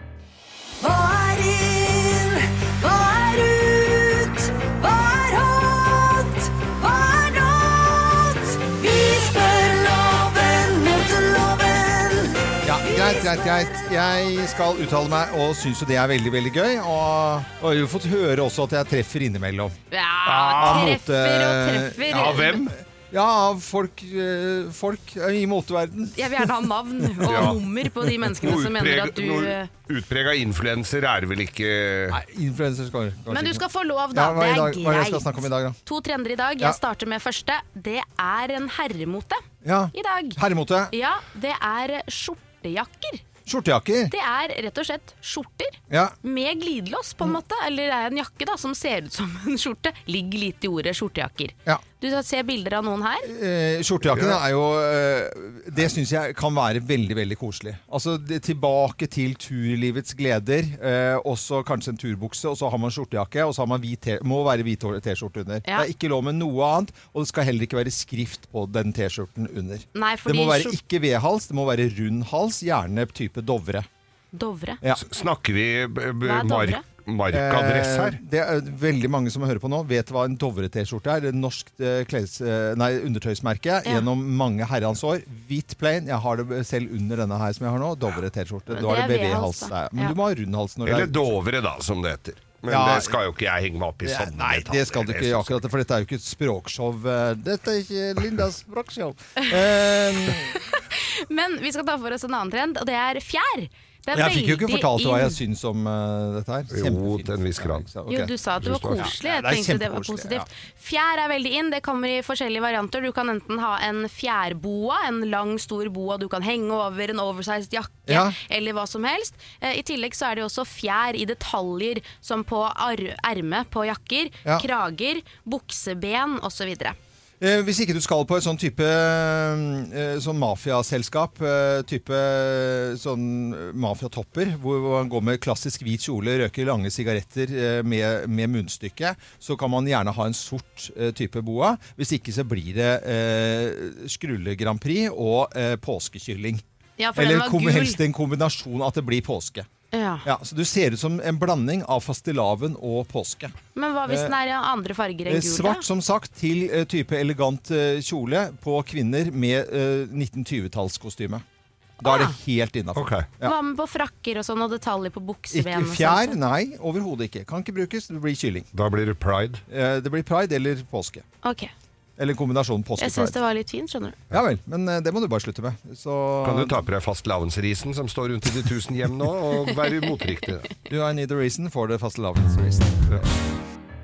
Hva er inn? Hva er ut? Hva er hot? Hva er not? Vi spør loven mot loven. ja, greit, greit, greit. Jeg skal uttale meg og syns jo det er veldig, veldig gøy. Og, og jeg har jo fått høre også at jeg treffer innimellom. Ja, mot, treffer og eh, treffer. Ja, hvem? Ja, av folk, eh, folk eh, i moteverden. Jeg vil gjerne ha navn og Ja. nummer på de menneskene som mener at du eh, Utprega influenser er vel ikke Nei, influenser skal kanskje Men du ikke. skal få ja, lov, da. hva, er Det i er dag, hva er det jeg skal snakke om i greit. dag, da? To trender i dag. Ja. Jeg starter med første. Det er en herremote Ja. i dag. Herremote. Ja, det er skjortejakker. Skjortejakker. Det er rett og slett skjorter Ja. med glidelås, på en måte. Eller det er en jakke da, som ser ut som en skjorte. Ligger litt i ordet skjortejakker. Ja. Du ser bilder av noen her. Eh, skjortejakken er jo eh, Det syns jeg kan være veldig veldig koselig. Altså det, Tilbake til turlivets gleder. Eh, også kanskje en turbukse, og så har man skjortejakke, og så har man hvit te må være hvit hår- T-skjorte under. Ja. Det er ikke lov med noe annet, og det skal heller ikke være skrift på den T-skjorten under. Nei, det må fordi være skjort- ikke vedhals, det må være rund hals, gjerne type Dovre. Dovre. Ja. S- Snakker vi b- b- Hva er Dovre? mark, markadress her? Eh, Det er veldig mange som hører på nå vet hva en Dovre-T-skjorte er. Det er norsk eh, kles, eh, nei, undertøysmerke gjennom mange herrens år. Hvit plain. Jeg har det selv under denne her som jeg har nå. Dovre-T-skjorte. Men Da er det det er BV-hals. V-hals, da. der. Men Ja. du må ha rund hals når Eller det er Dovre, da, som det heter. Men Ja. det skal jo ikke jeg henge meg opp i Det er- sånne Nei, det skal du ikke gjøre akkurat, for dette er jo ikke et språkshow. Eh, Dette er ikke Lindas språkshow. Eh, Men vi skal ta for oss en annen trend, og det er fjær. Det er jeg fikk jo ikke veldig fortalt hva inn- jeg syns om eh, dette her. Jo, til en viss grad. Ja, ikke sant? Jo, Ok. du sa at det var Du sa- koselig. Ja, Jeg det er tenkte det var kjempekoselig, positivt. Fjær er veldig inn. Det kommer i forskjellige varianter. Du kan enten ha en fjærboa, en lang, stor boa du kan henge over, en oversized jakke Ja. eller hva som helst. Eh, I tillegg så er det jo også fjær i detaljer, som på ar- ermet på jakker, Ja. krager, bukseben osv. Eh, hvis ikke du skal på et sånn type eh, sånn mafiaselskap, eh, type sånn mafiatopper, hvor man går med klassisk hvit kjole, røker lange sigaretter eh, med, med munnstykke, så kan man gjerne ha en sort eh, type boa. Hvis ikke så blir det eh, skrulle Grand Prix og eh, påskekylling. Ja, for Eller den var kom, gul. helst en kombinasjon at det blir påske. Ja. Ja, så du ser ut som en blanding av fastelavn og påske. Men hva hvis den er av andre farger enn Eh, gul? da? Svart, som sagt, til eh, type elegant eh, kjole på kvinner med eh, 1920-tallskostyme. Da Ah. er det helt innafor. Ok. Ja. Hva med på frakker og sånn, og detaljer på bukseben? Ikke og sånn? sånt? fjær, nei, overhodet ikke. Kan ikke brukes, det blir kylling. Da blir det pride. Eh, Det blir pride eller påske. Ok, Eller kombinasjon Jeg syns påske-pride. det var litt fint, skjønner du. Ja vel, men eh, det må du bare slutte med. Så Kan du ta på deg fastelavnsrisen som står rundt i de tusen hjem nå, og være motriktig? Do I need a reason for the fastelavnsreason? Ja.